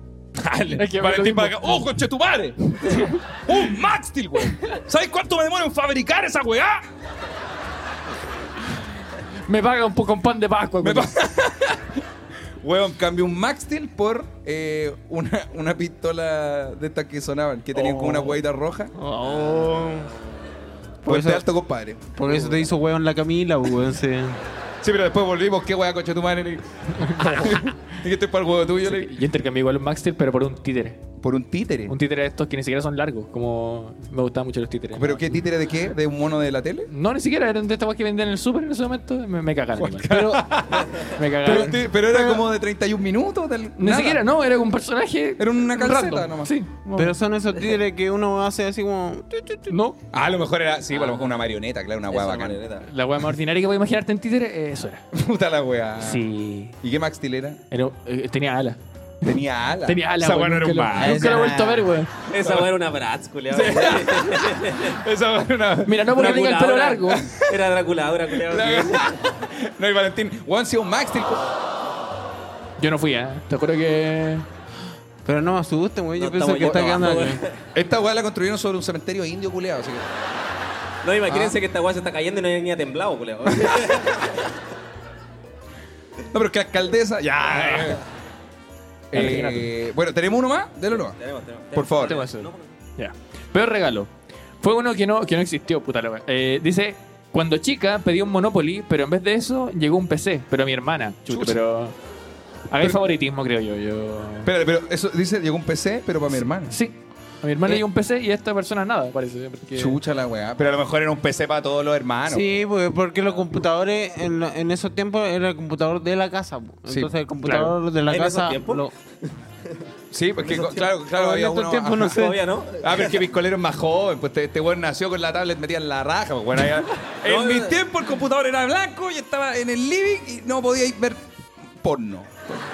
Dale, Es que Valentín me lo para acá. ¡Oh, coche tu madre! ¡Un Max Steel, weón! ¿Sabes cuánto me demora en fabricar esa weá? Me paga un poco con pan de Pascua. Me culiao. pa- Weón, cambié un Max Steel por eh, una, una pistola de estas que sonaban, que tenían como una huevita roja. Oh. Por Por este eso- alto compadre. Por eso te hizo weón la Camila, pues, weón. sí. Sí, pero después volvimos, qué wea, coche tu madre. le- Y que estoy para el huevo tuyo. le- Yo intercambié igual un Max Steel, pero por un títere. Por un títere. Un títere de estos que ni siquiera son largos. Como me gustaban mucho los títeres. ¿Pero qué títere de qué? ¿De un mono de la tele? No, ni siquiera eran de estas weas que vendían en el súper en ese momento. Me, me cagaron. igual. Pero, me Pero, cagaron. ti- pero era como de 31 minutos. del- ni nada. siquiera, no, era un personaje. Era una calceta random. nomás. Sí. Pero son esos títeres que uno hace así como. No, Ah, a lo mejor era, sí, a lo mejor una marioneta, claro, una wea Esa bacana. marioneta. la wea más ordinaria que voy a imaginarte en títere, eh, eso era. Puta la wea. Sí. ¿Y qué Max Steel era? Era- eh, tenía alas. Tenía alas. Tenía alas. Esa weón, wea no era un nunca lo- Max. Nunca lo he vuelto a ver, weón. Esa weá era una bratz, culiao. Esa wea era una. Mira, no porque tenga el pelo largo. Era Draculadora, culiao. no, y Valentín. Juan si un Max Steel. Yo no fui, ¿eh? Te juro que. Pero no me asusten, güey. Yo No, pienso estamos que está yendo quedando. abajo, acá. güey. Esta wea la construyeron sobre un cementerio indio culeado. Así que... No, Ah. imagínense que esta weá se está cayendo y no hay ni a temblado, culiao. No, pero es que la alcaldesa. Ya. Ah. eh. Eh, bueno, ¿tenemos uno más? Delo nomás. Tenemos, tenemos. Por favor. Tengo eso. No, por- Ya. Peor regalo. Fue uno que no, que no existió, puta la wea. Eh, dice, cuando chica pedí un Monopoly, pero en vez de eso llegó un PC, pero a mi hermana. Chuta, Chucha. pero... Hagáis Pero- favoritismo, creo yo. yo... Espérate, pero eso dice, llegó un PC, pero para mi hermana. Sí. A mi hermana Eh. llegó un PC y a esta persona nada, parece. porque- Chucha la weá. Pero a lo mejor era un PC para todos los hermanos. Sí, porque, porque los computadores en, lo- en esos tiempos era el computador de la casa. po. Sí, Entonces el computador de la ¿En esos casa. tiempos? lo- Sí, porque co- claro, claro, Ah, había en estos uno. tiempos no sé. Todavía no. Ah, pero es que Piscolero es más joven, pues este, este weón nació con la tablet metida en la raja. pues, bueno, allá- No, en no, mi no. tiempo el computador era blanco y estaba en el living y no podía ir ver porno.